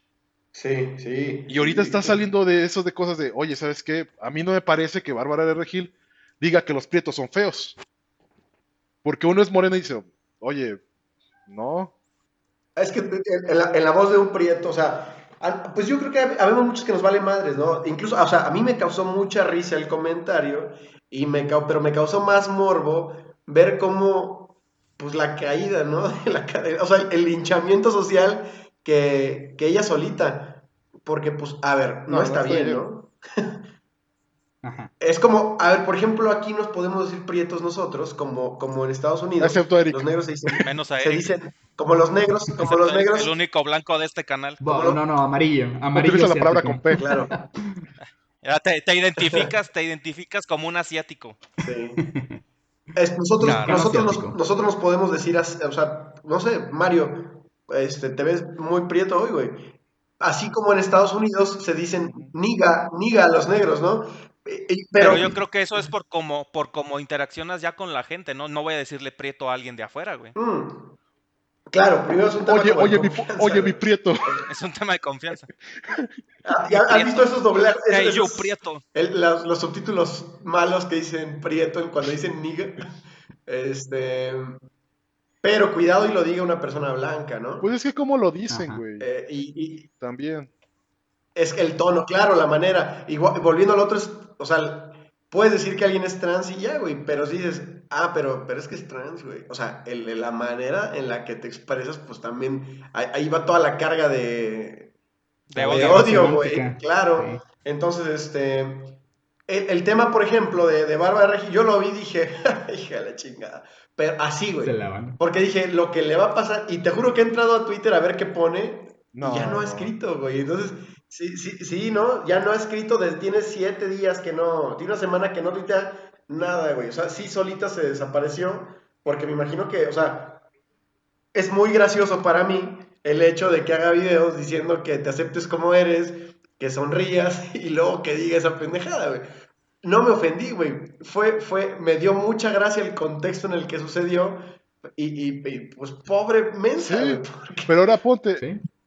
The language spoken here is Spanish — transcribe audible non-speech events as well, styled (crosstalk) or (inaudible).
Sí, sí. Y ahorita sí, está sí. saliendo de eso de cosas de, oye, ¿sabes qué? A mí no me parece que Bárbara de Regil diga que los prietos son feos. Porque uno es moreno y dice, oye, no. Es que en la, en la voz de un prieto, o sea, pues yo creo que hab- habemos muchos que nos vale madres, ¿no? Incluso, o sea, a mí me causó mucha risa el comentario, y me, pero me causó más morbo ver cómo, pues la caída, ¿no? (laughs) De la o sea, el, el linchamiento social que, que ella solita. Porque, pues, a ver, no, está bien, bien. ¿no? (laughs) Ajá. Es como, a ver, por ejemplo, aquí nos podemos decir prietos nosotros, como, como en Estados Unidos. Excepto Eric. Los negros se dicen, Menos a se Eric. dicen, como los negros, como Excepto los negros. El único blanco de este canal. Bo- lo- No, no, amarillo. Amarillo. Utiliza la palabra con P. Claro, (laughs) Ya te, te identificas, te identificas como un asiático. sí. Es- nosotros, Claro. nosotros, nos, nosotros nos podemos decir, o sea, no sé, Mario, este, te ves muy prieto hoy, güey. Así como en Estados Unidos se dicen niga, niga a los negros, ¿no? Eh, eh, Pero, Pero, yo creo que eso es por cómo, por cómo interaccionas ya con la gente, ¿no? No voy a decirle prieto a alguien de afuera, güey. mm, claro, primero es un tema Oye, como de oye, mi, confianza, oye, mi prieto. Es un tema de confianza. Ah, ¿ya ¿Has visto esos doblajes? Hey, esos- you, prieto. el- los, los subtítulos malos que dicen prieto cuando dicen niga. Este, pero cuidado y lo diga una persona blanca, ¿no? Pues es que como lo dicen, güey. Eh, y, y También. es que el tono, claro, la manera. Igual, volviendo al otro, es, o sea, puedes decir que alguien es trans y ya, güey, pero si dices, ah, pero, pero es que es trans, güey. O sea, el- la manera en la que te expresas, pues también, ahí, ahí va toda la carga de, De de odio. güey. Claro. Sí. Entonces, este. El, el tema, por ejemplo, de, de Bárbara Regil, yo lo vi y dije, (laughs) hija de la chingada. Pero así, güey. Se. Porque dije, lo que le va a pasar, y te juro que he entrado a Twitter a ver qué pone, No. y ya no ha escrito, güey. Entonces, sí, sí, sí, ¿no? Ya no ha escrito, desde, tiene siete días que no, tiene una semana que no tuitea nada, güey. O sea, sí, solita se desapareció, porque me imagino que, o sea, es muy gracioso para mí el hecho de que haga videos diciendo que te aceptes como eres, que sonrías, (laughs) y luego que diga esa pendejada, güey. No me ofendí, güey. Fue, fue, me dio mucha gracia el contexto en el que sucedió, y, y- y, pues pobre mensa, Sí. güey, porque Pero ahora ponte. Sí.